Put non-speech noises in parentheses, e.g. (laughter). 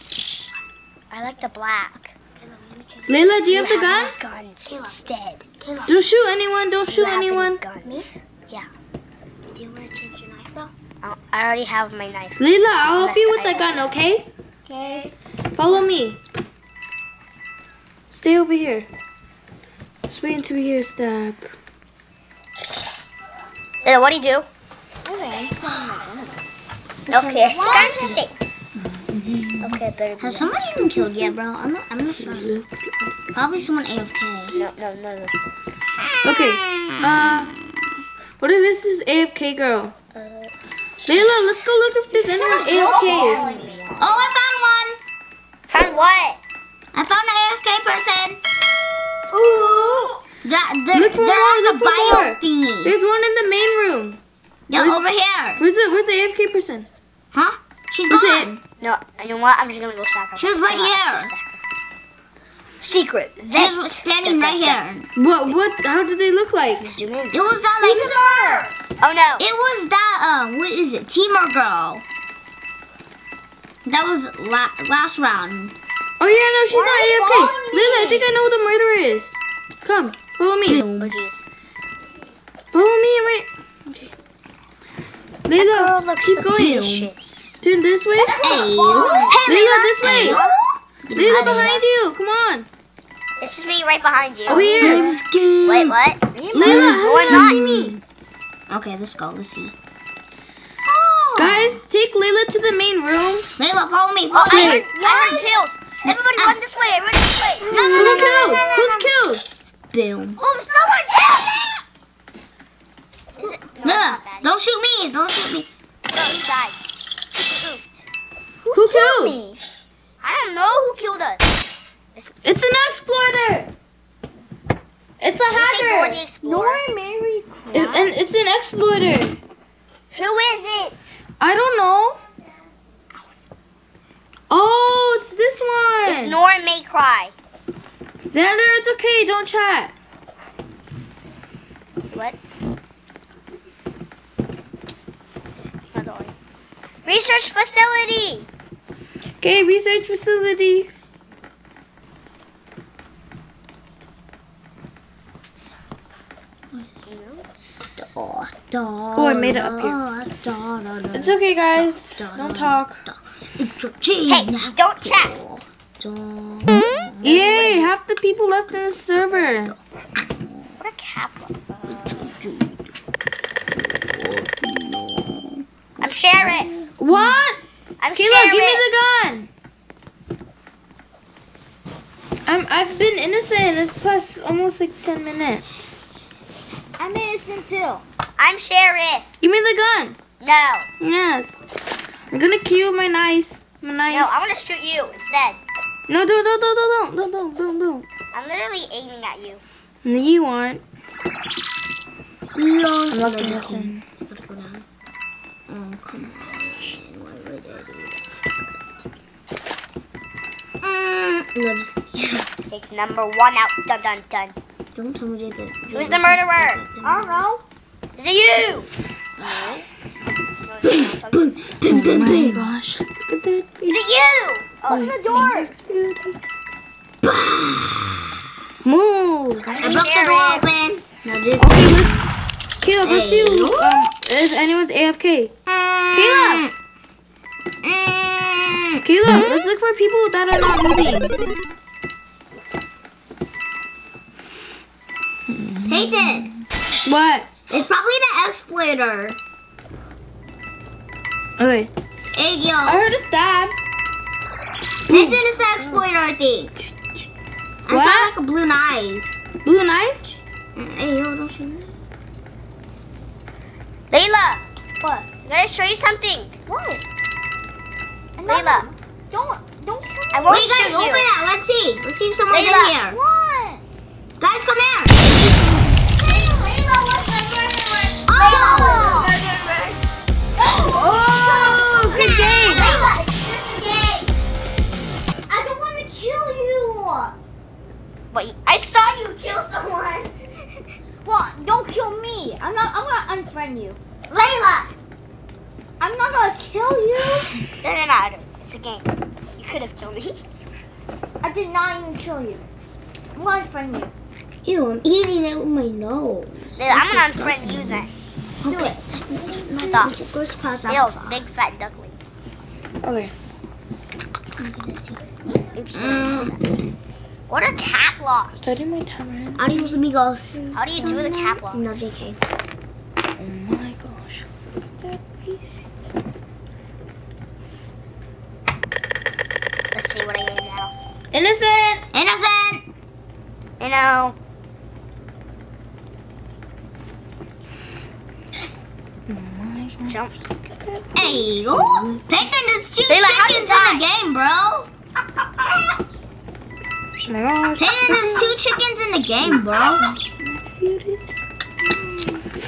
I like the black. Layla, do you have the gun? more guns instead. Don't shoot anyone. Don't You shoot have any anyone. Guns. Yeah. Do you want to change your knife though? I I already have my knife. Layla, I'll help you with the gun, okay? Okay. Follow me. Stay over here. Just wait until we hear a step. Uh, what do you do? Okay. Okay, I'm safe. Okay, better Has somebody been killed yet, bro? I'm not. I'm not sure. Probably someone AFK. No, no, no, no. Okay. Uh, what if this is AFK girl? Uh, Layla, let's go look if there's anyone AFK. Oh, I found one. Found what? I found an AFK person. Ooh. That, they're, Look for they're more, on look the for bio more. thingy. There's one in the main room. Yeah, Where's- over here. Where's the Where's the AFK person? Huh? She's Where's gone. No, you know what? I'm just gonna go stack her. She was right here. just stack her. Secret. She Vent. was standing right here. What What? How do they look like? Zoom in. It was that like. Oh no. It was that um. What is it? Teamer girl. That was la- last round. Oh yeah, no, she's Why not are you AFK. following Layla, I think I know who the murderer is. Come, follow me. Oh. Follow me, wait. Okay. Layla, Girl keep going. Turn this way. Hey. Layla, this way. Hey. Layla, behind you. Come on. This is me right behind you. Over oh, here. I'm scared. Wait, what? Layla, how Or not. you see me? Okay, let's go. Let's see. Oh. Guys, take Layla to the main room. Layla, follow me. Oh, Follow I heard, I heard ah. kills. Ah. Everybody run this way. Run this way. No, no, Someone no, no, killed. no, no, Who's killed? Boom. Oh, someone killed. Is it- No, it's Layla, not bad. don't shoot me. Don't shoot me. No, he died. Spooked. Who killed? me? I don't know who killed us. It's an exploiter. It's a Did you say hacker. Nora Mary It, and it's an exploiter. Who is it? I don't know. Oh, it's this It's one. Nora May Cry. Xander, it's okay. Don't chat. What? Another one. Research facility. Okay, research facility. Oh, I made it up here. It's okay, guys. Don't talk. It's your Hey, don't chat. Yay! Half the people left in the server. What a Kappa. I'm sheriff. What? I'm Caleb, give me the gun. I'm, I've been innocent. this plus almost like 10 minutes. I'm innocent too. I'm Sheriff. Give me the gun. No. Yes. I'm going to kill my nice. My knife. No, I want to shoot you instead. No, don't, don't, don't, don't, don't, don't, don't, don't. I'm literally aiming at you. No, you aren't. No, I'm not innocent. No, just Take number one out. Dun dun dun. don't tell me that. Who's the murderer? I don't know. Is it you? No. Not. Boom, boom, boom, Oh my gosh, look at that. Is it you? Open the door. Move. I broke the door open. Now this. Okay, let's. Caleb, let's see. Um, is anyone's AFK? Caleb. Mm. Let's look for people that are not moving. Hey, Peyton, What? it's probably the exploiter. Okay. Hey, yo. I heard a stab. Peyton is the exploiter, I think. I What? saw like a blue knife. Blue knife? Hey, yo, don't shoot me. Layla, What? I gotta show you something. What? I'm Layla, Don't don't kill me. I won't Wait, guys, shoot open you. it. Let's see. Let's see if someone's Layla. in here. What? Guys, come here. Layla, what's the murderer? Oh! Oh, good game. Layla, shoot the game. I don't want to kill you. Wait, I saw you kill someone. (laughs) Well, don't kill me. I'm not. I'm gonna unfriend you. Layla. I'm not gonna kill you. (sighs) No, no, no. It's a game. You could have killed me. I did not even kill you. I'm gonna unfriend you. Ew, I'm eating it with my nose. Layla, I'm gonna unfriend you then. Okay. Stop. Let's pause Yo, big fat duckling. Okay. Oops. Mm. What are cap locks? Starting my timer. Adios, amigos. How do you do the cap lock? No, JK. Oh my gosh. Look at that piece. Let's see what I get now. Innocent! Innocent! You know, Oh my gosh. jump. Hey, yo. Peyton, there's two Layla, how chickens in the game, bro. Oh my. Peyton, there's two chickens in the game, bro.